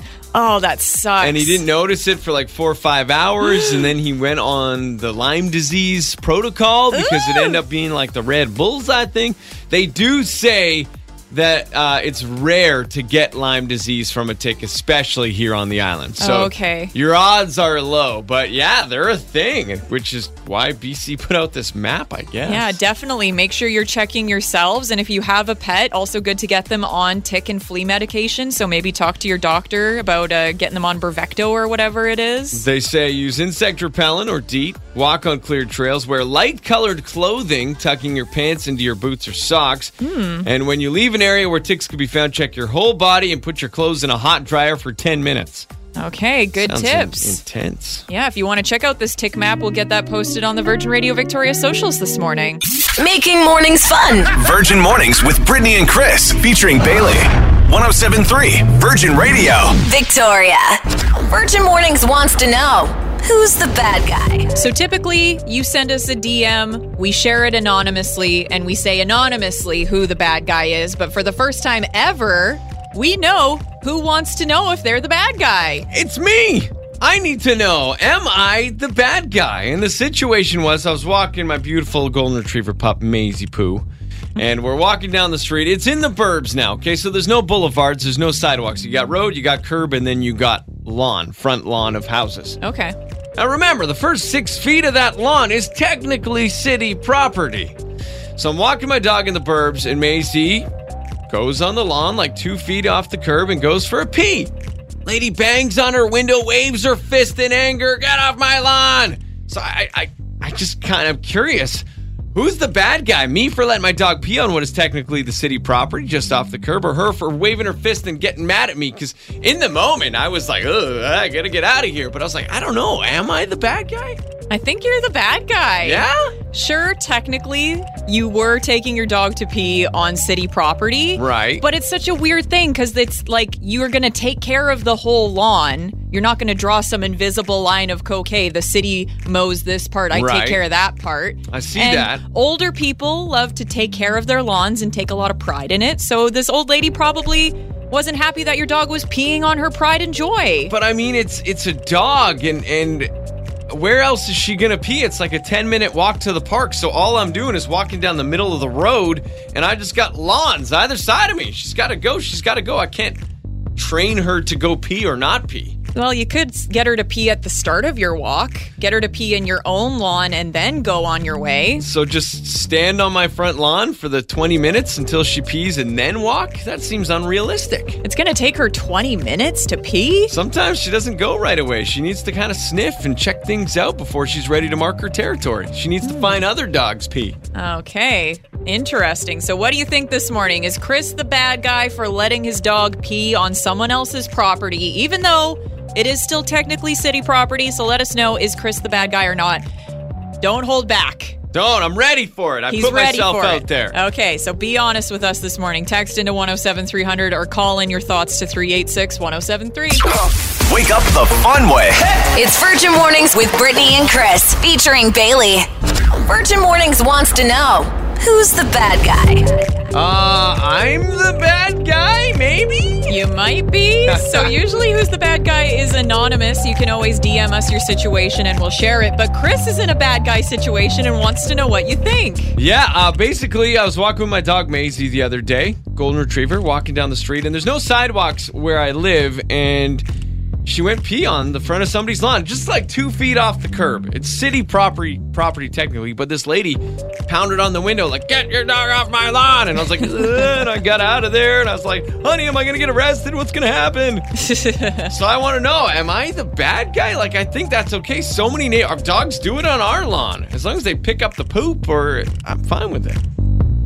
Oh, that sucks. and he didn't notice it for like four or five hours and then he went on the lyme disease protocol because it ended up being like the red bullseye thing they do say that uh, it's rare to get lyme disease from a tick especially here on the island so Oh, okay. your odds are low but yeah they're a thing which is why bc put out this map i guess Yeah, definitely. Make sure you're checking yourselves. And if you have a pet, also good to get them on tick and flea medication. So maybe talk to your doctor about uh, getting them on Brevecto or whatever it is. They say use insect repellent or DEET, walk on cleared trails, wear light colored clothing, tucking your pants into your boots or socks. Hmm. And when you leave an area where ticks could be found, check your whole body and put your clothes in a hot dryer for 10 minutes. Okay, good Sounds in- tips. intense. yeah, if you want to check out this tick map, we'll get that posted on the Virgin Radio Victoria socials this morning. Making mornings fun. Virgin Mornings with Brittany and Chris featuring Bailey. 1073 Virgin Radio. Victoria. Virgin Mornings wants to know who's the bad guy? So typically, you send us a DM, we share it anonymously, and we say anonymously who the bad guy is. But for the first time ever, we know who wants to know if they're the bad guy. It's me! I need to know, am I the bad guy? And the situation was I was walking my beautiful golden retriever pup, Maisie Poo. And we're walking down the street. It's in the burbs now, okay? So there's no boulevards, there's no sidewalks. You got road, you got curb, and then you got lawn, front lawn of houses. Okay. Now remember, the first six feet of that lawn is technically city property. So I'm walking my dog in the burbs, and Maisie goes on the lawn like two feet off the curb and goes for a pee. Lady bangs on her window, waves her fist in anger, get off my lawn. So I, I, I just kind of curious. Who's the bad guy? Me for letting my dog pee on what is technically the city property just off the curb, or her for waving her fist and getting mad at me? Because in the moment, I was like, ugh, I gotta get out of here. But I was like, I don't know. Am I the bad guy? I think you're the bad guy. Yeah? Sure, technically, you were taking your dog to pee on city property. Right. But it's such a weird thing because it's like you're going to take care of the whole lawn. You're not going to draw some invisible line of, okay, the city mows this part, I Right. take care of that part. I see And that. Older people love to take care of their lawns and take a lot of pride in it. So this old lady probably wasn't happy that your dog was peeing on her pride and joy. But I mean, it's it's a dog, and and where else is she gonna pee? It's like a ten minute walk to the park. So all I'm doing is walking down the middle of the road, and I just got lawns either side of me. She's gotta go. She's gotta go. I can't train her to go pee or not pee. Well, you could s- get her to pee at the start of your walk, get her to pee in your own lawn, and then go on your way. So just stand on my front lawn for the 20 minutes until she pees and then walk? That seems unrealistic. It's going to take her 20 minutes to pee. Sometimes she doesn't go right away. She needs to kind of sniff and check things out before she's ready to mark her territory. She needs to find other dogs pee. Okay, interesting. So, what do you think this morning? Is Chris the bad guy for letting his dog pee on someone else's property, even though it is still technically city property? So, let us know is Chris the bad guy or not? Don't hold back. Don't, I'm ready for it. I He's put ready myself for out it. there. Okay, so be honest with us this morning. Text into 107300 or call in your thoughts to 386 1073. Wake up the fun way. It's Virgin Mornings with Brittany and Chris, featuring Bailey. Virgin Mornings wants to know who's the bad guy? Uh, I'm the bad guy, maybe? You might be. So, usually, who's the bad guy is anonymous. You can always DM us your situation and we'll share it. But Chris is in a bad guy situation and wants to know what you think. Yeah, uh, basically, I was walking with my dog Maisie the other day, golden retriever, walking down the street, and there's no sidewalks where I live, and she went pee on the front of somebody's lawn, just like two feet off the curb. It's city property, property technically, but this lady pounded on the window like, "Get your dog off my lawn!" And I was like, "Ugh," and I got out of there, and I was like, "Honey, am I gonna get arrested? What's gonna happen?" so I want to know, am I the bad guy? Like, I think that's okay. So many na- our dogs do it on our lawn. As long as they pick up the poop, or I'm fine with it.